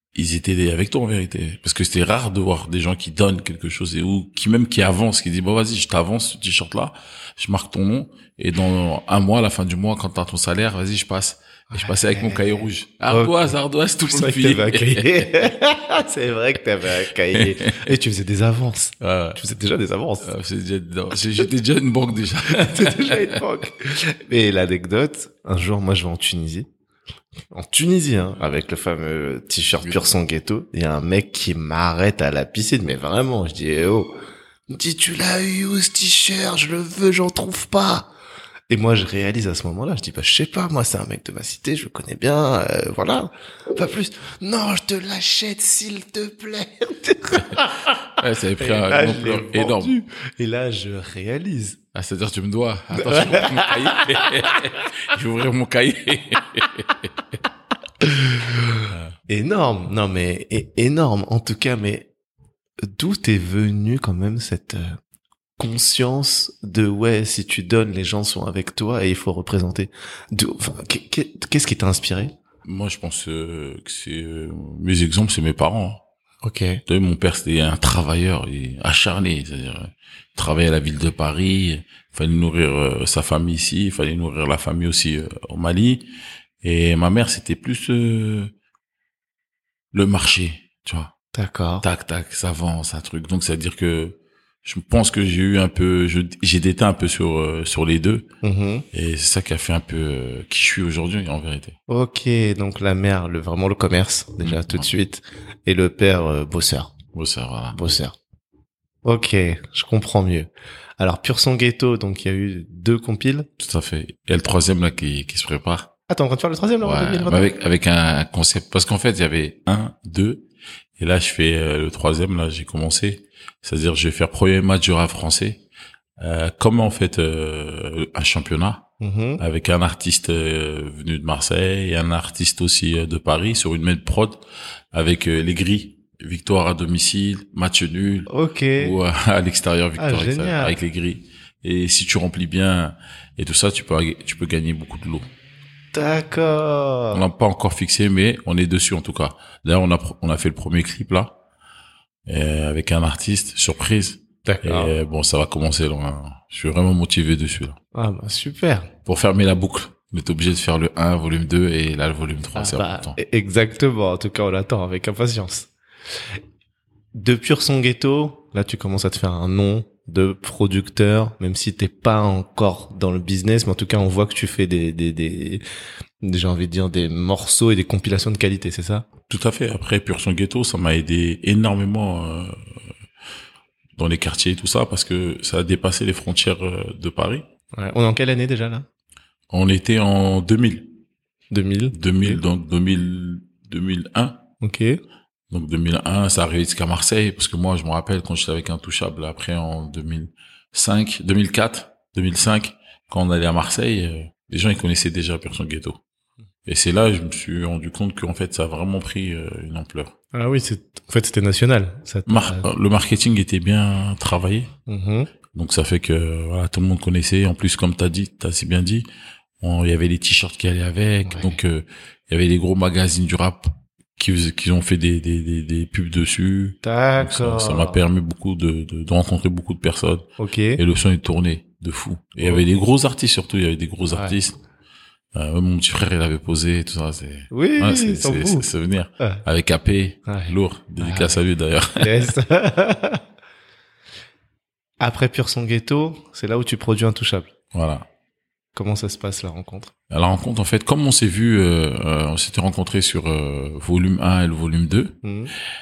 ils étaient avec toi en vérité, parce que c'était rare de voir des gens qui donnent quelque chose et ou qui même qui avancent, qui disent bon vas-y, je t'avance ce t-shirt là, je marque ton nom et dans un mois, à la fin du mois, quand t'as ton salaire, vas-y, je passe. Et je passais avec mon cahier rouge. Ardoise, ardoise, tout C'est le vrai que filet. t'avais un cahier. c'est vrai que t'avais un cahier. Et tu faisais des avances. Ouais, ouais. Tu faisais déjà des avances. Euh, c'est déjà- non, J'étais déjà une banque déjà. C'était déjà une banque. Et l'anecdote, un jour, moi, je vais en Tunisie. En Tunisie, hein, avec le fameux t-shirt pur son ghetto, il y a un mec qui m'arrête à la piscine, mais vraiment, je dis, eh oh, il me dit, tu l'as eu où ce t-shirt, je le veux, j'en trouve pas. Et moi, je réalise à ce moment-là, je dis, bah, je sais pas, moi, c'est un mec de ma cité, je le connais bien, euh, voilà, pas plus. Non, je te l'achète, s'il te plaît. Ouais, ça avait pris Et un- là, une je l'ai ampleur vendu. énorme. Et là, je réalise. Ah, c'est-à-dire tu me dois. Attends, je vais ouvrir mon cahier. je vais ouvrir mon cahier. Énorme, non mais é- énorme en tout cas, mais d'où t'es venu quand même cette euh, conscience de ouais si tu donnes les gens sont avec toi et il faut représenter. D'où- enfin, qu'est- qu'est- Qu'est-ce qui t'a inspiré Moi, je pense euh, que c'est euh, mes exemples, c'est mes parents. Ok. T'as vu, mon père, c'était un travailleur et acharné, c'est-à-dire euh, il travaillait à la ville de Paris, il fallait nourrir euh, sa famille ici, il fallait nourrir la famille aussi euh, au Mali. Et ma mère, c'était plus euh, le marché, tu vois. D'accord. Tac, tac, ça vend, ça truc. Donc, c'est-à-dire que je pense que j'ai eu un peu, je- j'ai déteint un peu sur euh, sur les deux. Mhm. Et c'est ça qui a fait un peu euh, qui je suis aujourd'hui en vérité. Ok, donc la mère, le vraiment le commerce déjà Mhm. tout de suite et le père euh, bosseur, Bon, ça voilà. bosseur. Ok, je comprends mieux. Alors pur son ghetto, donc il y a eu deux compiles. Tout à fait. Et le troisième là qui, qui se prépare. Attends, on va te faire le troisième là. on va Ouais, deviner le mais avec avec un concept parce qu'en fait il y avait un, deux et là je fais euh, le troisième là j'ai commencé. C'est-à-dire je vais faire premier match du rap français. Euh, comme en fait euh, un championnat Mhm. avec un artiste euh, venu de Marseille et un artiste aussi euh, de Paris sur une même prod avec euh, les grilles victoire à domicile match nul Ok. ou à, à l'extérieur victoire Ah, avec, ça, génial. avec les grilles. Et si tu remplis bien et tout ça, tu peux tu peux gagner beaucoup de lots. On D'accord. l'a pas encore fixé, mais on est dessus en tout cas. D'ailleurs, on a pr- on a fait le premier clip là euh, avec un artiste surprise. Et D'accord. euh, bon, ça va commencer là. hein. Je suis vraiment motivé dessus là. Ah bah super. Pour fermer la boucle, on est obligé de faire le 1, volume 2 et là le volume 3, Ah c'est bah, important. e- exactement. En tout cas, on l'attend avec impatience. De pur son ghetto, là tu commences à te faire un nom de producteur, même si t'es pas encore dans le business, mais en tout cas on voit que tu fais des, des, des, des- j'ai envie de dire des morceaux et des compilations de qualité, c'est ça Tout à fait. Après, Pur Son Ghetto, ça m'a aidé énormément euh, dans les quartiers et tout ça parce que ça a dépassé les frontières euh, de Paris. Ouais. On est en quelle année déjà là On était en 2000. 2000. 2000, donc 2000, 2001. Ok. Donc 2001, ça arrivait jusqu'à Marseille, parce que moi, je me rappelle quand j'étais avec Intouchable, après en 2005, 2004, 2005, quand on allait à Marseille, euh, les gens, ils connaissaient déjà Person Ghetto. Et c'est là, je me suis rendu compte qu'en fait, ça a vraiment pris euh, une ampleur. Ah oui, c'est, en fait c'était national. Ça t'a- Mar- le marketing était bien travaillé. Mhm. Donc ça fait que voilà, tout le monde connaissait. En plus, comme t'as dit, t'as si bien dit, on- il y avait les t-shirts qui allaient avec. Ouais. Donc euh, il y avait les gros magazines du rap qui, faisaient- qui ont fait des, des, des, des pubs dessus. Donc, D'accord. ça- Ça m'a permis beaucoup de, de, de rencontrer beaucoup de personnes. Ok. Et le son est tourné de fou. Et il y Ouais. avait des gros artistes surtout. Il y avait des gros Ouais. artistes. Euh, même mon petit frère, il avait posé et tout ça. C'est Oui, ouais, Ah, c'est- sans c'est- vous. c'est souvenir. Ouais. Ah Avec AP, Ouais. lourd. Dédicace à lui d'ailleurs. Yes. Après Pur Son Ghetto, c'est là où tu produis Intouchable. voilà. Comment ça se passe la rencontre À la rencontre, en fait, comme on s'est vu, euh, euh, on s'était rencontrés sur euh, volume 1 et le volume 2. Mhm.